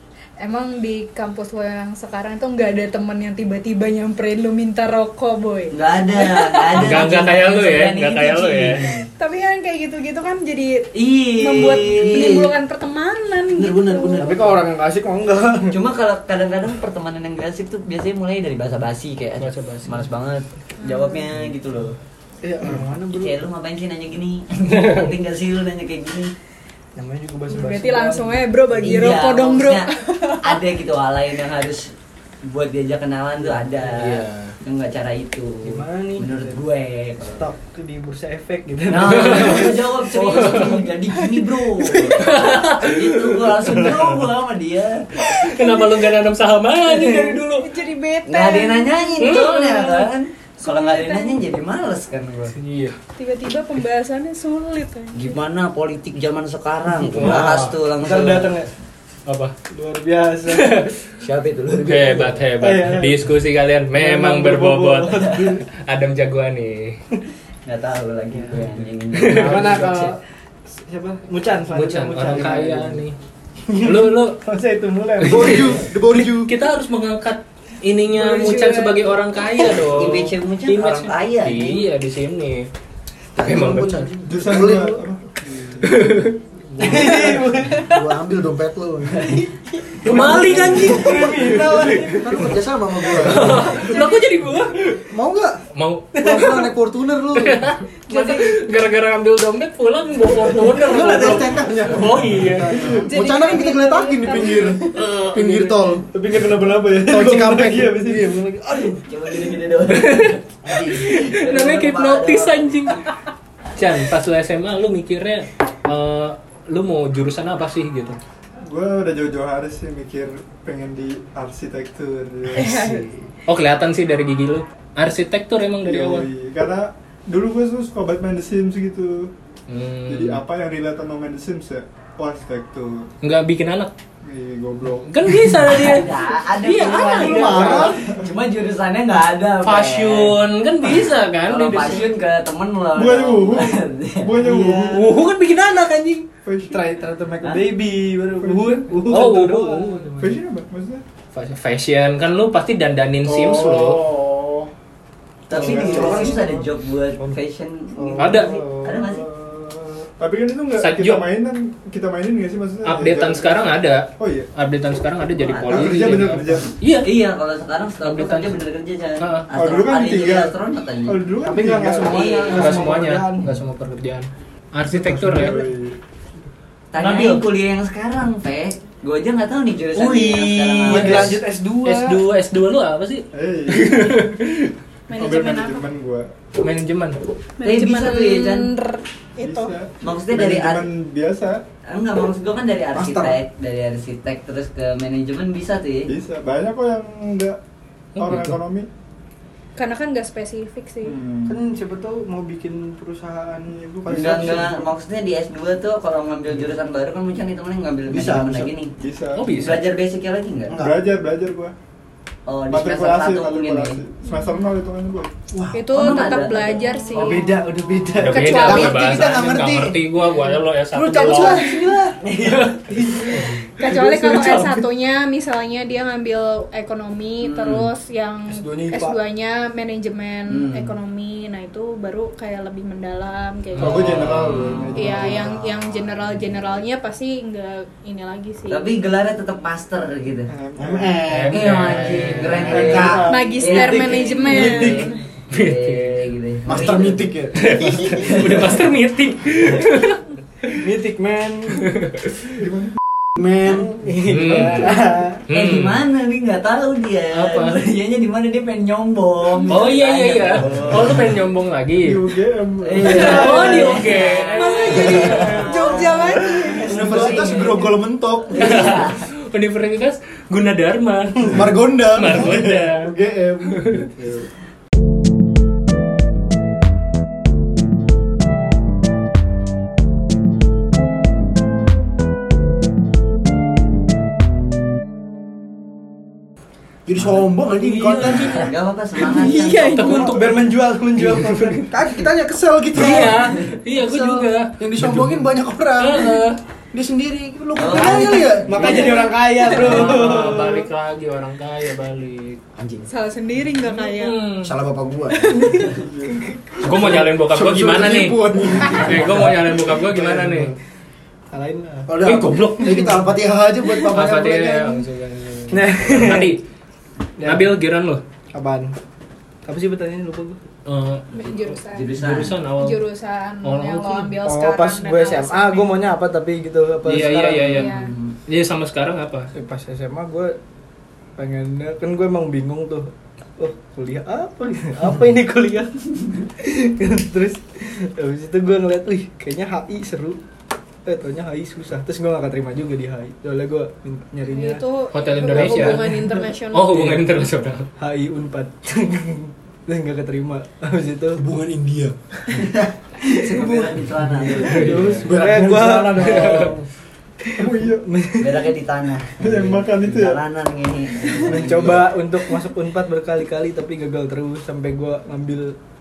Emang di kampus lo yang sekarang tuh nggak ada temen yang tiba-tiba nyamperin lu minta rokok, boy. nggak ada nggak ada Nggak- nggak kayak lu ya, Sebenarnya nggak itu, kayak lu Ci. ya. Tapi kan kayak gitu-gitu kan jadi Ih. membuat Iya. menimbulkan pertemanan Bener, gitu. bener, bener. tapi kalau orang yang asik mah enggak cuma kalau kadang-kadang pertemanan yang gasip tuh biasanya mulai dari bahasa basi kayak bahasa basi males banget jawabnya gitu loh iya orang mana bro kayak lu ngapain sih nanya gini penting gak sih lu nanya kayak gini namanya juga bahasa Berarti langsung aja bro bagi Iya, rokok dong bro. maksudnya ada gitu hal lain yang harus buat diajak kenalan tuh ada Iya. enggak cara itu Gimana nih? menurut gue stop di bursa efek gitu Nah, gue jawab serius nih, jadi gini bro Itu gue langsung bro gue sama dia Kenapa lu gak nanam saham aja dari dulu? Jadi bete. Gak ada yang nanyain Hmm. soalnya kan Kalau gak ada yang nanyain jadi males kan gue Iya. Tiba-tiba pembahasannya sulit. anjing. Gimana politik zaman sekarang Gua bahas tuh ntar langsung datang ya Apa? luar biasa Siapa itu lu? Hebat hebat. Iya, iya. Diskusi kalian memang Memang berbobot. Adam jagoan nih. Gak tau lagi gue anjing gimana kalau siapa Mucan selanjutnya, Bucan orang Gimana? kaya nih. Lu lu kalau saya itu mulai Borju, the Borju. kita harus mengangkat ininya Borju. Mucan sebagai orang kaya dong. Image Mucan Image- orang kaya, anjing. Iya di sini. Tapi emang bener. Jurusan Beli. gue Gua ambil dompet lu. Kembali kan Kan lu kerja sama sama gua. Lah kok jadi gua? Mau nggak? Mau Pulang naik Fortuner lu. Masa gara-gara ambil dompet pulang bawa Fortuner Lu ada STNK-nya. Oh iya Jadi gitu. Nah, Wacana kan kita geletakin di pinggir pinggir tol. tapi nggak kenapa-napa ya Tol Cikampek. iya abis ini Cuma gini-gini doang Namanya hipnotis anjing Chan, pas lu SMA lu mikirnya eh, Lu mau jurusan apa sih gitu Gue udah jauh-jauh hari sih mikir pengen di arsitektur. Oh kelihatan sih dari gigi lu Arsitektur emang dari awal Yoi, Karena dulu gue tuh suka banget main The Sims gitu. Hmm. Jadi apa yang relate sama main The Sims ya? Oh, arsitektur. Nggak bikin anak Ih, goblok. Kan bisa dia Ada, ada Iya pilihan ada itu. Cuma jurusannya nggak ada Pak. Fashion Kan bisa kan Kalau di- fashion ke temen lo Iya. Bukannya uhu. Bukannya uhu. Wuhu kan bikin anak anjing Fashion. try try to make a baby baru uhu uhu Oh, satu uhu, doang. uhu. Fashion apa? Maksudnya? Fashion- Fashion Kan lu pasti dandanin Sims lu Oh. Tapi di Oh, jurusan iya. itu ada job buat fashion gitu. Oh. Ada. Ada nggak sih? Tapi kan itu nggak Side kita job. mainan, kita mainin nggak sih maksudnya? Updatean Ya, sekarang ada Oh iya. Updatean sekarang ada jadi Ah, polisi kerja jadi bener apa. kerja. Iya Iya, kalau sekarang setelah Update gue kerja aja. bener kerja Chan. Ah. Oh, dulu Astronot, kan ada tiga. juga astronot tadi. Oh, dulu kan tapi nggak nggak tinggal- semuanya Iya. Enggak nggak semua semuanya, pekerjaan. enggak semua pekerjaan. Arsitektur ya. Yoi. Tanyain Nabil. kuliah yang sekarang, Pe. Gue aja nggak tahu nih jurusan Wih, yang sekarang. apa. lagi Iya, lanjut S2. S2, S2 lu apa sih? Hey. Ambil Manajemen apa? manajemen gua. Manajemen. Tapi bisa tuh ya, Chan. itu. Bisa. Maksudnya dari ar- manajemen biasa. Enggak, maksud gue kan dari Master. arsitek, dari arsitek Iya, terus ke manajemen bisa tuh ya. Bisa. Banyak kok yang nggak Oh, orang gitu. ekonomi. Hmm. karena kan nggak spesifik sih kan siapa tahu mau bikin perusahaan itu kan Enggak, enggak, maksudnya di S2 tuh kalau ngambil jurusan baru kan mungkin itu mending ngambil Bisa, manajemen bisa. lagi nih bisa Oh, bisa. Belajar basicnya lagi enggak? Enggak. belajar belajar gua Oh, di semester matrikulasi 1 mungkin ya matrikulasi semester nol itu kan gua Wah, itu emang tetap oh, ada? belajar sih oh beda, udah beda. Udah Kecuali- beda Kita udah bahasanya, nggak ngerti. nggak ngerti gua, gua aja lo ya satu Lu cabut lah, doang. sini lah. kecuali kalau Gua suruh S 1 nya misalnya dia ngambil ekonomi Hmm. terus yang S2 -nya IPA. S 2 nya manajemen Hmm. ekonomi nah itu baru kayak lebih mendalam kayak kalau Oh. gua gitu general gua, Iya, general. yang yang general generalnya pasti nggak ini lagi sih. Tapi gelarnya tetap master gitu MM. Iya, anjing, keren keren Iya. Magister Iya. manajemen. Iya, gitu. Master mitik ya. udah master meeting mythic man Men. Eh Hmm. di mana nih nggak tahu dia. Apa? Dianya di mana dia pengen nyombong. oh iya iya iya Tanya. oh lu pengen nyombong lagi di UGM Iya. oh di oke Iya. Jogja kan? lagi Universitas Grogol mentok. Universitas Gunadarma Margonda. Margonda UGM Jadi sombong Iya. anjing konten. Gak apa-apa semangat. Iya, kan. itu untuk biar menjual menjual konten. Kan kita hanya kesel gitu. iya iya gua juga Yang disombongin banyak orang. Heeh. Dia sendiri lu kok aja lu ya. makanya jadi orang kaya bro Ah, balik lagi orang kaya balik Anjing. Salah sendiri nggak kayak. Hmm. Salah bapak gua. Gua mau nyalain bokap gua gimana nih? Suruh nipu, anjing. Eh, gua mau nyalain bokap gua gimana nih? lain lah Udah. Ih, goblok. iya. Jadi kita Al-Fatihah aja buat papanya. Apa mulainya. dia? nah Nanti. Nabil giran lo. apaan apa sih pertanyaannya lupa gue Eh, Jurusan. Jurusan. jurusan awal. Jurusan Oh, yang lo oke. ambil oh sekarang. pas dan gue alasannya. SMA gue maunya apa tapi gitu apa Iya iya sekarang? iya iya. Iya. Iya sama sekarang apa? Eh, pas SMA gue pengennya kan gue emang bingung tuh oh kuliah apa nih? apa ini kuliah Kan terus habis itu gue ngeliat wih kayaknya HI seru eh taunya HI susah terus gue gak terima juga di HI soalnya gue nyarinya Itu Hotel Indonesia. Hubungan internasional. Oh hubungan internasional. HI Unpad dan gak keterima habis itu Hubungan India. Suka berak di celana. iya. terus Beratnya sebenarnya di gue celana dong. oh iya Beraknya di tanah. Yang makan itu Di ya? Jalanan ini. mencoba untuk masuk Unpad berkali-kali tapi gagal terus sampai gue ngambil